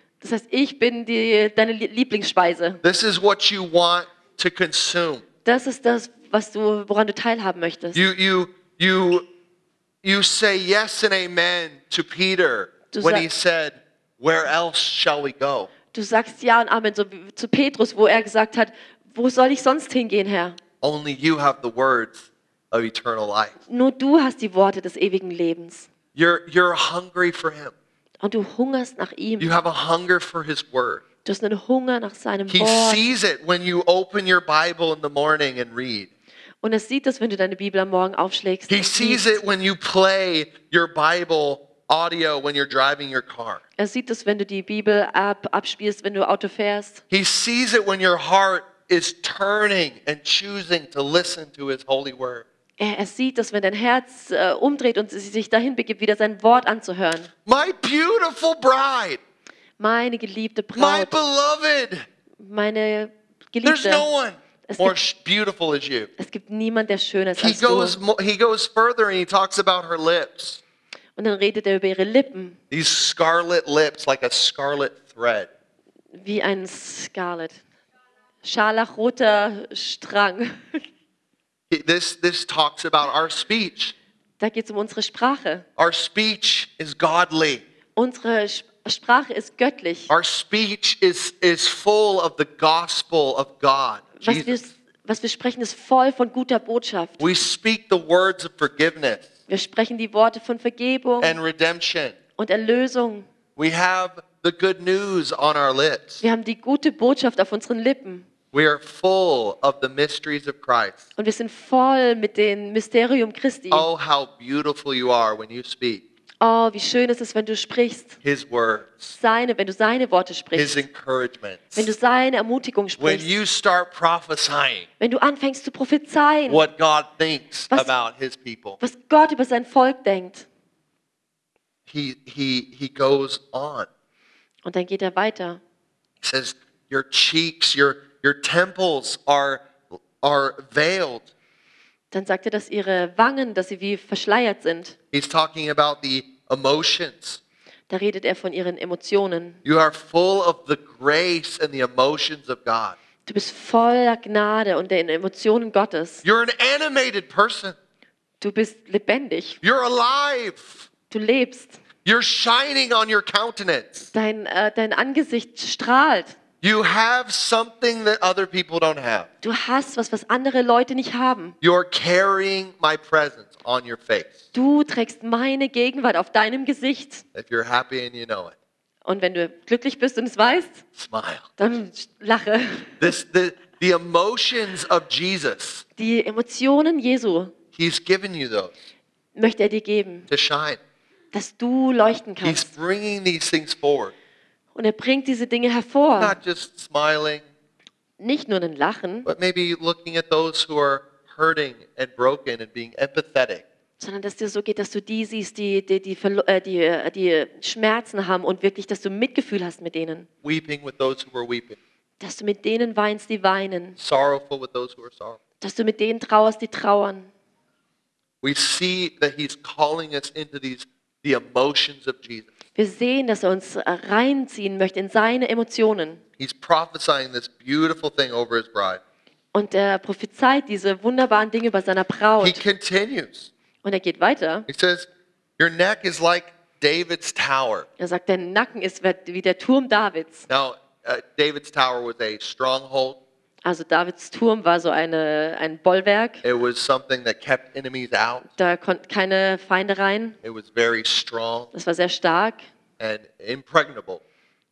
Das heißt, ich bin die, deine Lie- Lieblingsspeise. This is what you want to consume. Das ist das, was du, woran du teilhaben möchtest. You, you, you, you say yes and amen to Peter Du when sag- he said, Where else shall we go? Du sagst Ja und Amen, so wie zu Petrus, wo er gesagt hat, wo soll ich sonst hingehen, Herr? Only you have the words of eternal life. Nur du hast die Worte des ewigen Lebens. You're, you're hungry for him. Und du hungerst nach ihm. You have a hunger for his word. Du hast einen Hunger nach seinem He Wort. sees it when you open your Bible in the morning and read. Und er sieht das, wenn du deine Bibel am Morgen aufschlägst. He und sees liest. it when you play your Bible audio when you're driving your car. Er sieht das, wenn du die Bibel ab, abspielst, wenn du Auto fährst. He sees it when your heart is turning and choosing to listen to his holy word. Er, er sieht das, wenn dein Herz äh, umdreht und es sich dahin begibt, wieder sein Wort anzuhören. My beautiful bride, Meine geliebte my Braut. beloved, there's meine Geliebte, no one Es gibt- more sh- beautiful as you. es gibt niemand, der schöner ist He als goes, du. mo- he goes further and he talks about her lips. Und dann redet er über ihre Lippen, These scarlet lips, like a scarlet thread. wie ein Scarlet. Scharlachroter Strang. This, this talks about our speech. Da geht es um unsere Sprache. Our speech is godly. Unsere Sp- Sprache ist göttlich. Our speech is, is full of the gospel of God. Was wir, Jesus. was wir sprechen, ist voll von guter Botschaft. We speak the words of forgiveness Wir sprechen die Worte von Vergebung and redemption. und Erlösung. We have the good news on our lips. Wir haben die gute Botschaft auf unseren Lippen. We are full of the mysteries of Christ. Und wir sind voll mit dem Mysterium Christi. Oh, how beautiful you are when you speak Oh, wie schön ist es, wenn du sprichst. His words, Seine, wenn du seine Worte His sprichst. Wenn du encouragements. seine Ermutigung When sprichst. you start prophesying Wenn du anfängst zu prophezeien, what God thinks Was- about His people, was Gott über sein Volk denkt. He, he, he goes on. Und dann geht er weiter. He says, Your cheeks, your, your temples are, are veiled. Dann sagt er, dass ihre Wangen, dass sie wie verschleiert sind. He's talking about the emotions. Da redet er von ihren Emotionen. You are full of the grace and the emotions of God. Du bist voller Gnade und der Emotionen Gottes. You're an animated person. Du bist lebendig. You're alive. Du lebst. You're shining on your countenance. Dein, äh, dein Angesicht strahlt. You have something that other people don't have. Du hast was, was andere Leute nicht haben. You're carrying my presence on your face. Du trägst meine Gegenwart auf deinem Gesicht. If you're happy and you know it, Und wenn du glücklich bist und es weißt, smile. dann lache. This the the emotions of Jesus. Die Emotionen Jesu He's given you those möchte er dir geben, to shine. dass du leuchten He's kannst. bringing these things forward. Und er bringt diese Dinge hervor. Not just smiling, Nicht nur ein Lachen, but maybe looking at those who are hurting and broken and being empathetic. sondern dass dir so geht, dass du die siehst, die, die, die, verlo- äh, die, äh, die Schmerzen haben und wirklich, dass du Mitgefühl hast mit denen. weeping with those who are weeping, Dass du mit denen weinst, die weinen. sorrowful with those who are sorrowful. Dass du mit denen trauerst, die trauern. We see that he's calling us into these the emotions of Jesus. Wir sehen, dass er uns äh, reinziehen möchte in seine Emotionen. He's prophesying this beautiful thing over his bride. Und er prophezeit diese wunderbaren Dinge über seiner He Braut. continues. Und er geht weiter. He says, "Your neck is like David's tower." Er sagt, dein Nacken ist wie der Turm Davids. Now, uh, David's tower was a stronghold. Also Davids Turm war so eine, ein Bollwerk. It was something that kept enemies out. Da konnten keine Feinde rein. It was very strong Das war sehr stark and impregnable.